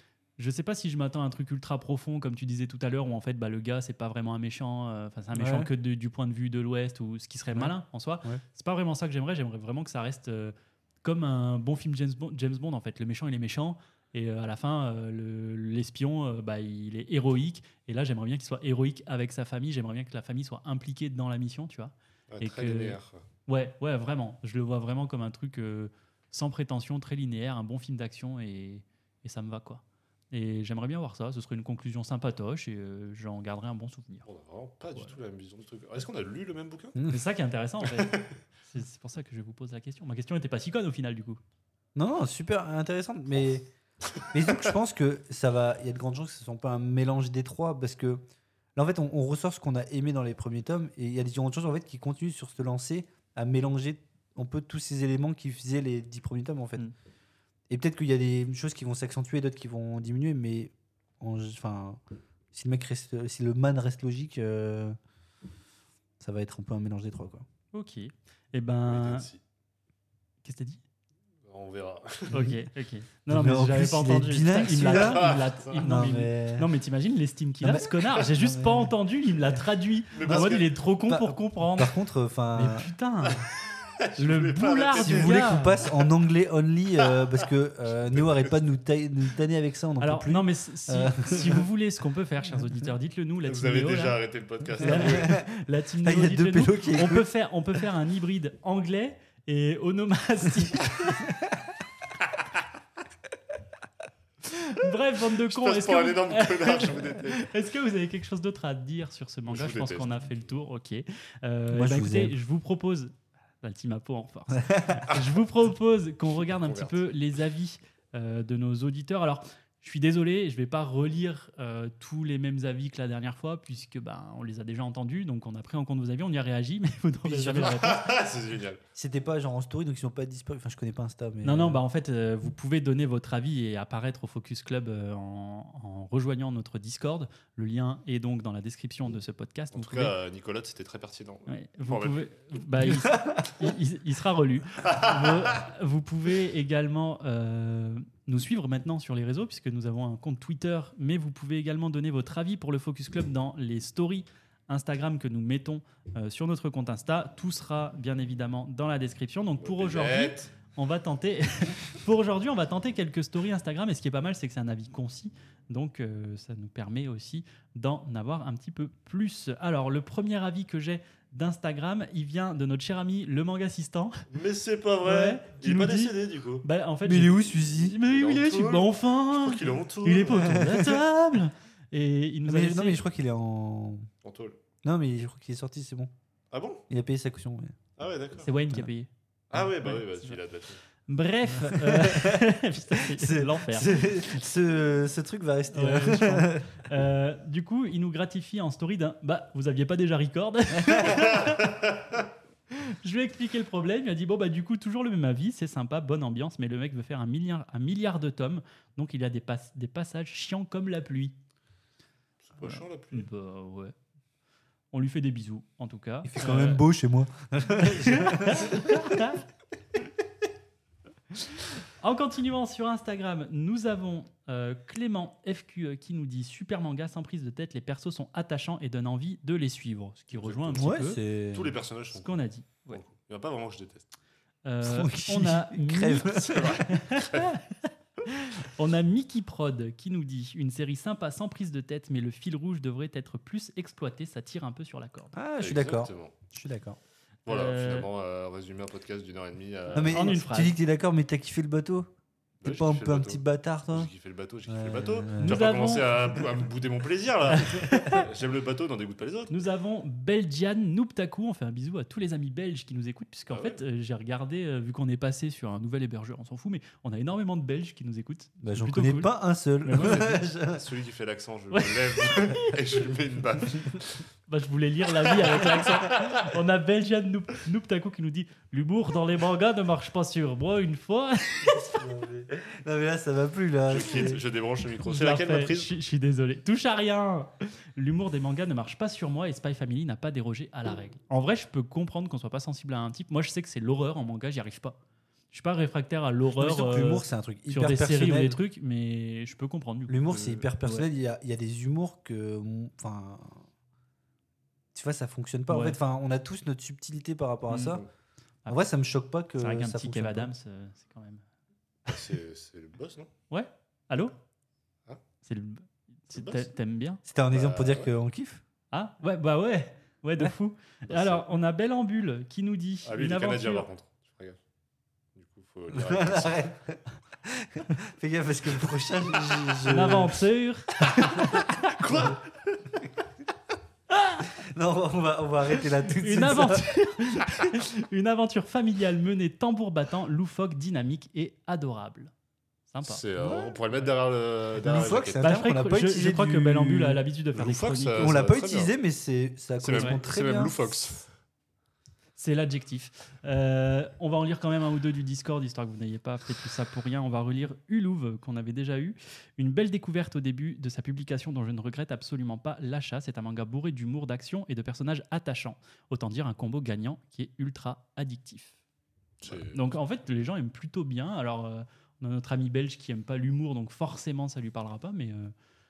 je sais pas si je m'attends à un truc ultra profond, comme tu disais tout à l'heure, où en fait bah, le gars c'est pas vraiment un méchant, euh, enfin c'est un méchant Ouais. que de- du point de vue de l'Ouest ou ce qui serait Ouais. malin en soi. Ouais. C'est pas vraiment ça que j'aimerais. J'aimerais vraiment que ça reste euh, comme un bon film James Bond, James Bond en fait. Le méchant il est méchant. Et euh, à la fin, euh, le- l'espion, euh, bah, il est héroïque. Et là, j'aimerais bien qu'il soit héroïque avec sa famille. J'aimerais bien que la famille soit impliquée dans la mission, tu vois. Ouais, Et très que- linéaire. quoi. Ouais, ouais, vraiment. Je le vois vraiment comme un truc euh, sans prétention, très linéaire, un bon film d'action et, et ça me va quoi. Et j'aimerais bien voir ça. Ce serait une conclusion sympatoche et euh, j'en garderai un bon souvenir. On a vraiment pas du Ouais. tout la même vision du truc. Est-ce qu'on a lu le même bouquin C'est ça qui est intéressant en fait. C'est c'est pour ça que je vous pose la question. Ma question n'était pas si conne au final du coup. Non, non, super intéressante, mais, mais donc, je pense que ça va. Il y a de grandes chances que ce ne soit pas un mélange des trois, parce que là, en fait, on, on ressort ce qu'on a aimé dans les premiers tomes, et il y a des grandes chances en fait qui continuent sur ce lancer à mélanger un peu tous ces éléments qui faisaient les dix premiers tomes, en fait. Mm. Et peut-être qu'il y a des choses qui vont s'accentuer, d'autres qui vont diminuer, mais en- enfin, si le mec reste, si le man reste logique, euh, ça va être un peu un mélange des trois, quoi. Ok. Et Hein. Oui, ben, peut-être si. qu'est-ce que t'as dit On verra. Ok, ok. Non, non, Mais mais, en j'avais plus, pas il est entendu. bilingue, il me l'a- il celui-là. me l'a- il- non, mais- non, mais t'imagines l'estime qu'il a Non, mais- ce connard. J'ai juste mais- pas entendu. Il me l'a traduit. Mais En parce mode, que- il est trop con Bah, pour comprendre. Par contre, enfin. Mais putain Je Euh, Le voulais pas boulard arrêter Si du vous voulez gars. Ah. qu'on passe en anglais only, euh, parce que euh, Néo arrête pas de nous, ta- nous tanner avec ça, on en Alors, peut plus. non, mais si, si- Euh. si vous voulez ce qu'on peut faire, chers auditeurs, dites-le nous. La Vous team avez Néo, déjà là. arrêté le podcast. hein. Là, avant. La team Là, Ah, il y Néo, a deux dites-le nous. pélos qui On peut, faire, on peut faire un hybride anglais et onomastique. Bref, bande de Je cons, passe est-ce pour que, un vous- énorme connard, je vous déteste. est-ce que vous avez quelque chose d'autre à dire sur ce manga Je Je, vous pense déteste. qu'on a fait le tour, ok. Euh, Moi, eh je ben, vous écoutez, aime. je vous propose, la team Apo en force, je vous propose qu'on regarde un petit peu les avis euh, de nos auditeurs. Alors, je suis désolé, je vais pas relire euh, tous les mêmes avis que la dernière fois, puisque ben, on les a déjà entendus, donc on a pris en compte vos avis, on y a réagi, mais vous n'aurez Puis jamais surtout- la réponse. Ah, C'est génial. C'était pas genre en story, donc ils ont pas disparu. Enfin, je connais pas Insta, mais. Non, non, bah en fait, euh, vous pouvez donner votre avis et apparaître au Focus Club euh, en, en rejoignant notre Discord. Le lien est donc dans la description de ce podcast. En Vous tout pouvez- cas, euh, Nicolas, c'était très pertinent. Ouais, vous Bon, bah- pouvez- bah, il, il- il- il sera relu. vous, vous pouvez également euh, nous suivre maintenant sur les réseaux, puisque nous avons un compte Twitter, mais vous pouvez également donner votre avis pour le Focus Club dans les stories Instagram que nous mettons euh, sur notre compte Insta. Tout sera bien évidemment dans la description. Donc pour aujourd'hui, Bête. on va tenter. pour aujourd'hui, on va tenter quelques stories Instagram. Et ce qui est pas mal, c'est que c'est un avis concis. Donc, euh, ça nous permet aussi d'en avoir un petit peu plus. Alors, le premier avis que j'ai d'Instagram, il vient de notre cher ami le manga assistant. Mais c'est pas vrai. Ouais, qui il est nous pas dit- décédé, du coup. Bah, en fait, Mais il est j'ai- où, Suzy Mais Il est où il en est Je suis taule. bah, Je enfin crois qu'il est en tôle. Il est pas autour de la table Et il nous Non, a euh, mais, laissé- non, mais je crois qu'il est en. En tôle. Non, mais je crois qu'il est sorti, c'est bon. Ah bon Il a payé sa caution. ouais. Ah ouais, d'accord. C'est Wayne qui a payé. Ah ouais, bah Ouais, oui, bah, c'est celui-là de Batman. Bref, euh, putain, c'est C'est- l'enfer. Ce, ce- ce truc va rester. hein, Ouais, je pense. Euh, du coup, il nous gratifie en story d'un Bah, vous aviez pas déjà record Je lui ai expliqué le problème. Il a dit Bon, bah, du coup, toujours le même avis, c'est sympa, bonne ambiance, mais le mec veut faire un milliard, un milliard de tomes, donc il y a des, pas- des passages chiants comme la pluie. C'est pas chiant, la pluie. Bah, ouais. On lui fait des bisous, en tout cas. Euh, Il fait quand même beau chez moi. En continuant sur Instagram, nous avons euh, Clément FQE qui nous dit Super manga sans prise de tête, les persos sont attachants et donnent envie de les suivre. Ce qui rejoint un petit peu c'est. Tous les personnages ce sont. qu'on a dit. cool. Il n'y en a pas vraiment que je déteste. Euh, Francky, on, a crève. Mi- on a Mickey Prod qui nous dit Une série sympa sans prise de tête, mais le fil rouge devrait être plus exploité, ça tire un peu sur la corde. Ah, je suis d'accord. Exactement. Je suis d'accord. Voilà, Euh, finalement, euh, résumer un podcast d'une heure et demie. euh, Non, mais en une tu phrase. dis que t'es d'accord, mais t'as kiffé le bateau T'es ouais, Ah, j'ai kiffé le pas un peu un bateau. petit bâtard, toi J'ai kiffé le bateau, j'ai Ouais, kiffé le bateau. ouais. Tu Nous vas pas avons- commencer à, bou- à me bouder mon plaisir là. J'aime le bateau, n'en dégoûte pas les autres. Nous avons Belgian Nouptaku. On fait un bisou à tous les amis belges qui nous écoutent, puisqu'en Ah ouais. fait, euh, j'ai regardé, euh, vu qu'on est passé sur un nouvel hébergeur, on s'en fout, mais on a énormément de Belges qui nous écoutent. Bah, C'est j'en plutôt connais cool. pas un seul. Mais moi, Celui qui fait l'accent, je Ouais. me lève et je lui mets une baffe. Bah, je voulais lire la vie avec l'accent. on a Belgian Noup- Nouptaku qui nous dit L'humour dans les mangas ne marche pas sur moi une fois. non, mais... non, mais là, ça va plus, là. Je C'est- quitte, je débranche le micro. Je C'est la laquelle ma refais. prise Je je suis désolé. Touche à rien L'humour des mangas ne marche pas sur moi et Spy Family n'a pas dérogé à la règle. En vrai, je peux comprendre qu'on soit pas sensible à un type. Moi, je sais que c'est l'horreur en manga, j'y arrive pas. Je suis pas réfractaire à Non, mais l'horreur. surtout que euh, L'humour, c'est un truc sur hyper des séries ou des personnel. trucs, Euh, mais je peux comprendre. du coup. L'humour, que- c'est hyper personnel. Il y, a, il y a des humours que. Enfin. Tu vois, ça fonctionne pas. En Ouais. fait, enfin, on a tous notre subtilité par rapport à Mm. ça. Ah En vrai, ça me choque pas que. C'est vrai qu'un ça petit fonctionne Kev pas. Adams, euh, c'est quand même. C'est c'est le boss, non Allô Hein C'est le. c'est- boss t'a- T'aimes bien C'était un exemple pour Bah, dire qu'on kiffe. Ah ouais, bah ouais, ouais de fou. Bah, Alors on a Belle Ambule qui nous dit Ah, lui, une il est canadien par aventure. contre. Je fais gaffe. Du coup, faut lire avec l'accent. Arrête. Fais gaffe parce que le prochain. je- je- Une aventure. Quoi Non, on va, on va arrêter là tout de suite. une aventure, Euh, une aventure familiale menée tambour battant, loufoque, dynamique et adorable. Sympa. C'est, euh, On pourrait le mettre derrière le. derrière la Loufoque, jaquette. ça- Bah, D'ailleurs, je, crois on l'a que- pas je- je utilisé crois que du- Bellambule a l'habitude de faire des Loufoque, chroniques. ça- On l'a va pas très utilisé, mais c'est ça C'est même- correspond très c'est même bien. Loufox. C'est l'adjectif. Euh, on va en lire quand même un ou deux du Discord, histoire que vous n'ayez pas fait tout ça pour rien. On va relire Ulouve, qu'on avait déjà eu. Une belle découverte au début de sa publication dont je ne regrette absolument pas l'achat. C'est un manga bourré d'humour, d'action et de personnages attachants. Autant dire un combo gagnant qui est ultra addictif. C'est- Donc en fait, les gens aiment plutôt bien. Alors, euh, on a notre ami belge qui aime pas l'humour, donc forcément, ça lui parlera pas, mais, euh,